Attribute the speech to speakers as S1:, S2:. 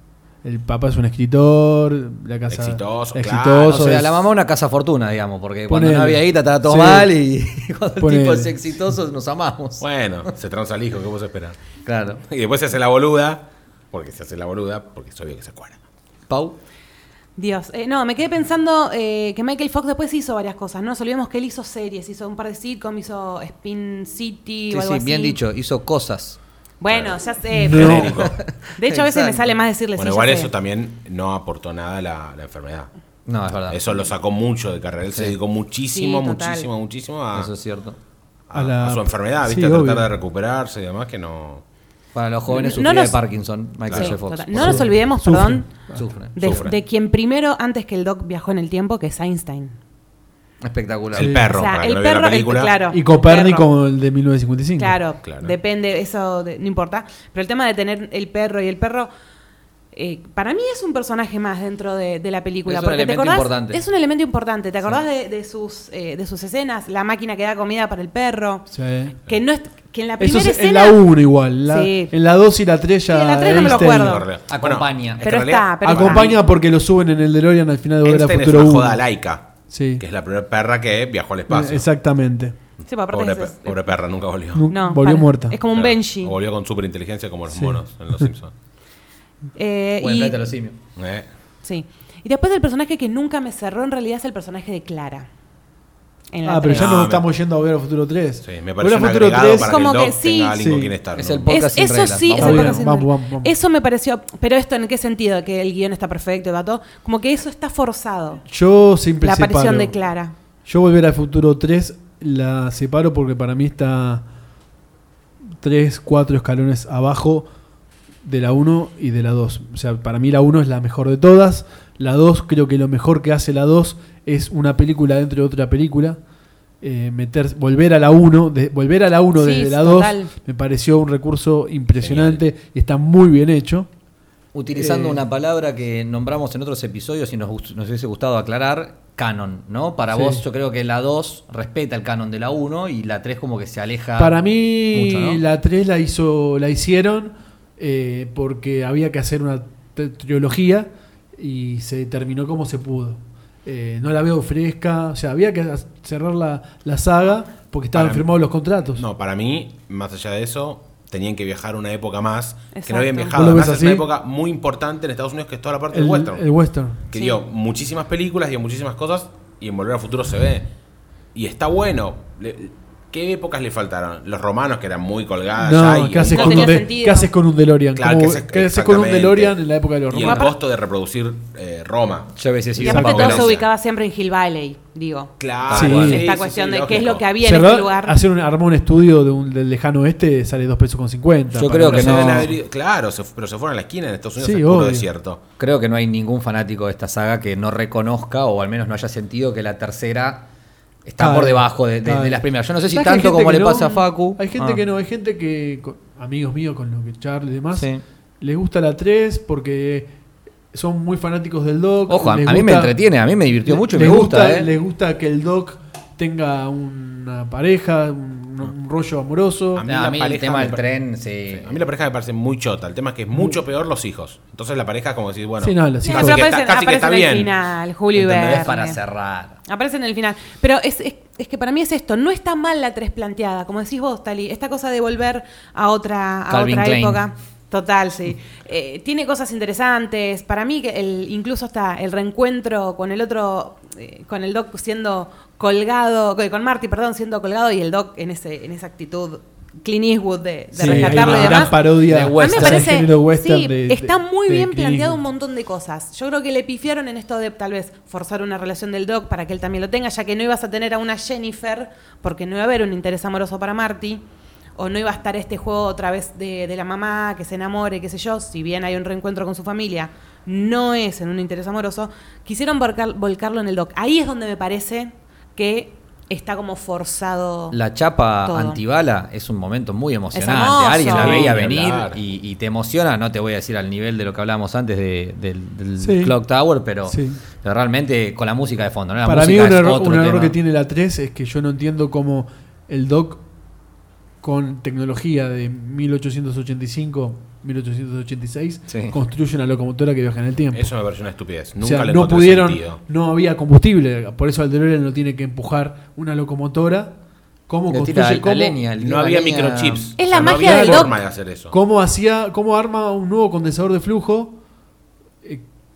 S1: El papá es un escritor, la casa.
S2: Exitoso, claro.
S3: o sea,
S1: es-
S3: la mamá una casa fortuna, digamos, porque cuando
S1: Ponele.
S3: no había guita estaba todo
S1: Sí.
S3: mal y cuando el tipo
S1: Ponele.
S3: es exitoso nos amamos.
S2: Bueno, se transa el hijo, ¿qué vos esperás?
S3: Claro.
S2: Y después se hace la boluda, porque se hace la boluda, porque es obvio que se acuerda.
S3: Pau.
S4: Dios. Eh, no, me quedé pensando eh, que Michael Fox después hizo varias cosas. No nos olvidemos que él hizo series, hizo un par de sitcoms, hizo Spin City
S3: Sí,
S4: o algo
S3: sí,
S4: así.
S3: bien dicho, hizo cosas.
S4: Bueno, ya sé.
S1: No.
S4: pero-
S2: Genérico.
S4: De hecho, a veces me
S3: Exacto.
S4: sale más decirle
S2: Bueno,
S4: sí,
S2: igual
S4: ya
S2: eso
S4: sé.
S2: también no aportó nada a la, la enfermedad.
S3: No, es verdad. Eso,
S2: Eso lo sacó mucho de carrera. Él se dedicó muchísimo,
S4: Sí, total.
S2: muchísimo, muchísimo a,
S3: es cierto.
S2: a-
S1: A la-
S2: a su enfermedad, ¿viste?
S1: Sí,
S2: a tratar
S1: obvio.
S2: de recuperarse y demás, que no.
S3: Para los jóvenes
S4: No
S3: sufría
S4: nos-
S3: de Parkinson, Michael
S4: Sí,
S3: J. Fox.
S4: total. No nos olvidemos,
S1: Sufre.
S4: perdón,
S3: Sufre.
S4: de,
S2: Sufre.
S4: de quien primero, antes que el Doc, viajó en el tiempo, que es Einstein.
S3: Espectacular.
S2: El perro,
S4: o sea,
S2: para que
S4: el
S2: no vea
S4: perro,
S2: la
S4: el-
S2: película.
S4: claro.
S1: Y Copérnico,
S4: perro.
S1: el de 1955.
S4: Claro,
S2: Claro.
S4: depende, eso de- no importa. Pero el tema de tener el perro y el perro, eh, para mí es un personaje más dentro de, de la película.
S3: Es un
S4: porque te
S3: elemento
S4: acordás-
S3: importante.
S4: Es un elemento importante. ¿Te acordás de, de sus, eh, de sus escenas? La máquina que da comida para el perro.
S1: Sí.
S4: Que no es que en la
S1: Eso
S4: primera
S1: es en
S4: escena...
S1: la 1 igual. la-
S4: Sí.
S1: En la 2 y la 3 ya.
S4: Sí, en la tres no me lo
S1: Einstein
S4: acuerdo.
S2: Bueno,
S3: Acompaña.
S2: es que
S4: Pero
S2: en realidad
S4: está, pero está.
S1: Acompaña porque lo suben en el DeLorean al final de Volver
S2: Einstein
S1: a
S2: es
S1: Futuro
S2: una
S1: 1.
S2: joda laica,
S1: Sí.
S2: que es la primera perra que viajó al espacio.
S1: Exactamente.
S4: Sí, pues, aparte
S2: Pobre,
S4: es- es-
S2: pe- pobre perra, nunca volvió.
S1: Nu-
S4: no,
S1: Volvió
S4: para-
S1: muerta.
S4: Es como un
S2: Claro,
S4: Benji.
S2: Volvió con superinteligencia como los monos en Los Simpsons.
S4: Eh,
S3: Bueno,
S4: y-
S3: planeta de los simios.
S2: Eh,
S4: Sí. Y después del personaje que nunca me cerró, en realidad es el personaje de Clara. En la
S1: Ah, pero ya
S4: tres.
S1: nos
S2: No, me-
S1: estamos yendo a Volver a Futuro 3.
S2: sí, me parece
S1: Volver a
S2: un
S1: Futuro
S2: agregado
S1: 3.
S2: para
S4: Como
S2: que el
S4: que
S2: doc
S4: sí.
S2: tenga alguien
S1: Sí.
S2: con quien estar.
S3: Es
S2: ¿no?
S3: el podcast sin
S4: Es- eso
S3: reglas.
S4: sí, es
S3: Vamos
S4: el
S3: bien.
S4: podcast sin
S1: vamos,
S4: reglas.
S1: vamos, vamos.
S4: Eso me pareció, pero esto en qué sentido, que el guión está perfecto, y va todo, como que eso está forzado.
S1: Yo siempre
S4: La aparición
S1: separo.
S4: de Clara.
S1: Yo Volver a Futuro 3 la separo porque para mí está 3, 4 escalones abajo de la 1 y de la 2. O sea, para mí la 1 es la mejor de todas. La 2 creo que lo mejor que hace la 2 es una película dentro de otra película. Eh, meter, volver a la 1, de- volver a la 1
S4: Sí,
S1: desde la 2
S4: total.
S1: me pareció un recurso impresionante y está muy bien hecho.
S3: Utilizando
S1: Eh,
S3: una palabra que nombramos en otros episodios y nos, gust- nos hubiese gustado aclarar, canon, ¿no? Para
S1: Sí.
S3: vos yo creo que la 2 respeta el canon de la 1 y la 3 como que se aleja.
S1: Para mí
S3: mucho, ¿no?
S1: la 3 la hizo la hicieron eh, porque había que hacer una t- trilogía y se terminó como se pudo. Eh, no la veo fresca, o sea, había que as- cerrar la, la saga porque estaban
S2: Para mí-
S1: firmados los contratos.
S2: No, para mí, más allá de eso, tenían que viajar una época más. Que
S4: Exacto.
S2: no habían viajado.
S1: ¿Vos lo ves
S2: Además, es una
S1: así?
S2: época muy importante en Estados Unidos, que es toda la parte
S1: el,
S2: del western.
S1: el western.
S2: que
S4: Sí.
S2: dio muchísimas películas, dio muchísimas cosas, y en Volver al Futuro se ve. y está bueno. Le- ¿Qué épocas le faltaron? Los romanos que eran muy colgadas. Ah, ya,
S1: No,
S2: y
S1: ¿qué haces,
S4: No
S1: con
S4: tenía
S1: un de-
S4: sentido.
S1: ¿qué haces con un DeLorean?
S2: Claro,
S1: ¿Cómo-
S2: que se-
S1: ¿Qué haces con un
S2: exactamente.
S1: DeLorean en la época de los
S2: Y
S1: romanos?
S2: el costo de reproducir eh, Roma.
S3: Yo a veces
S4: Y
S3: iba
S4: aparte
S3: a
S4: todo se
S2: Valencia.
S4: ubicaba siempre en Hill Valley, digo.
S2: Claro.
S1: Sí.
S2: bueno,
S4: Esta
S2: sí,
S4: cuestión
S2: sí,
S4: de qué es
S2: lógico.
S4: lo que había en
S1: Cerrar-
S4: este lugar.
S1: Hacer un, armar un estudio de un, del lejano este sale 2 pesos con 50.
S3: Yo
S1: para-
S3: creo
S2: Pero
S3: que
S2: se
S3: no.
S2: deben haber ido- claro, se- pero se fueron a la esquina en Estados Unidos,
S1: Sí,
S2: es puro
S1: obvio.
S2: desierto.
S3: Creo que no hay ningún fanático de esta saga que no reconozca o al menos no haya sentido que la tercera está
S1: Claro.
S3: por debajo de, de- de
S1: Claro.
S3: las primeras. Yo no sé si
S1: ¿Sabes que hay
S3: tanto
S1: gente
S3: como
S1: que
S3: le
S1: no?
S3: pasa a Facu.
S1: Hay gente
S3: Ah.
S1: que no, hay gente que, con- amigos míos con los que charlo y demás,
S3: Sí.
S1: les gusta la 3 porque son muy fanáticos del Doc.
S3: Ojo, a,
S1: les
S3: a mí me
S1: gusta-
S3: entretiene, a mí me divirtió mucho y me
S1: les
S3: gusta. eh.
S1: Les gusta que el Doc tenga una pareja, un, un rollo amoroso.
S2: A mí
S3: No,
S2: la
S3: a mí el
S2: pareja
S3: tema
S2: me
S3: del
S2: pare-
S3: tren, sí.
S2: Eh, A mí la pareja me parece muy chota. El tema es que es mucho peor los hijos. Entonces la pareja es como decir, bueno.
S1: Sí, no, los
S4: Sí,
S1: hijos.
S2: casi
S4: pero
S2: que está-
S4: aparecen,
S2: casi que está
S4: aparecen en el
S2: bien.
S4: final, Julio y
S2: ¿Entendés?
S3: Es para
S4: Verne.
S3: cerrar.
S4: Aparece en el final. Pero es, es- es que para mí es esto, no está mal la tres planteada, como decís vos, Tali, esta cosa de volver a otra, a
S3: Calvin
S4: otra
S3: Klein.
S4: época. Total, sí. Eh, tiene cosas interesantes. Para mí, que el, incluso hasta el reencuentro con el otro, eh, con el Doc siendo colgado, eh, con con Marty, perdón, siendo colgado y el Doc en, ese, en esa actitud Clint Eastwood de, de
S1: Sí,
S4: rescatarlo
S1: hay
S4: y demás.
S1: una gran parodia del
S3: De
S4: A mí me
S3: western.
S4: parece,
S1: género western
S4: sí,
S1: de- de-
S4: está muy
S1: de
S4: bien
S1: Clint
S4: planteado
S1: Eastwood.
S4: un montón de cosas. Yo creo que le pifiaron en esto de tal vez forzar una relación del Doc para que él también lo tenga, ya que no ibas a tener a una Jennifer porque no iba a haber un interés amoroso para Marty. O no iba a estar este juego otra vez de, de la mamá, que se enamore, qué sé yo. Si bien hay un reencuentro con su familia, no es en un interés amoroso. Quisieron volcar- volcarlo en el Doc. Ahí es donde me parece que está como forzado.
S3: La chapa
S4: todo.
S3: antibala es un momento muy emocionante.
S4: hermoso.
S3: Alguien la
S4: Sí,
S3: veía
S2: ni
S3: venir
S2: hablar.
S3: y, y te emociona. No te voy a decir al nivel de lo que hablábamos antes de- del, del
S1: Sí.
S3: Clock Tower, pero,
S1: Sí.
S3: pero realmente con la música de fondo. ¿no? La
S1: Para mí
S3: música
S1: un
S3: es
S1: error,
S3: otro
S1: un error
S3: tema.
S1: que tiene la 3 es que yo no entiendo cómo el Doc con tecnología de 1885, 1886
S3: Sí.
S1: construye una locomotora que viaja en el tiempo.
S2: Eso me pareció una estupidez. Nunca
S1: o sea,
S2: le
S1: no
S2: encontré
S1: pudieron,
S2: sentido.
S1: no había combustible, por eso el DeLorean no tiene que empujar una locomotora. ¿Cómo
S3: Le tira
S1: construye?
S3: la
S1: cómo,
S3: leña, le
S2: No
S3: tira la
S2: había
S3: leña.
S2: microchips.
S4: Es la
S2: no
S4: magia
S2: había
S4: del
S2: forma
S4: doc.
S2: de hacer eso.
S1: cómo hacía, cómo arma un nuevo condensador de flujo eh,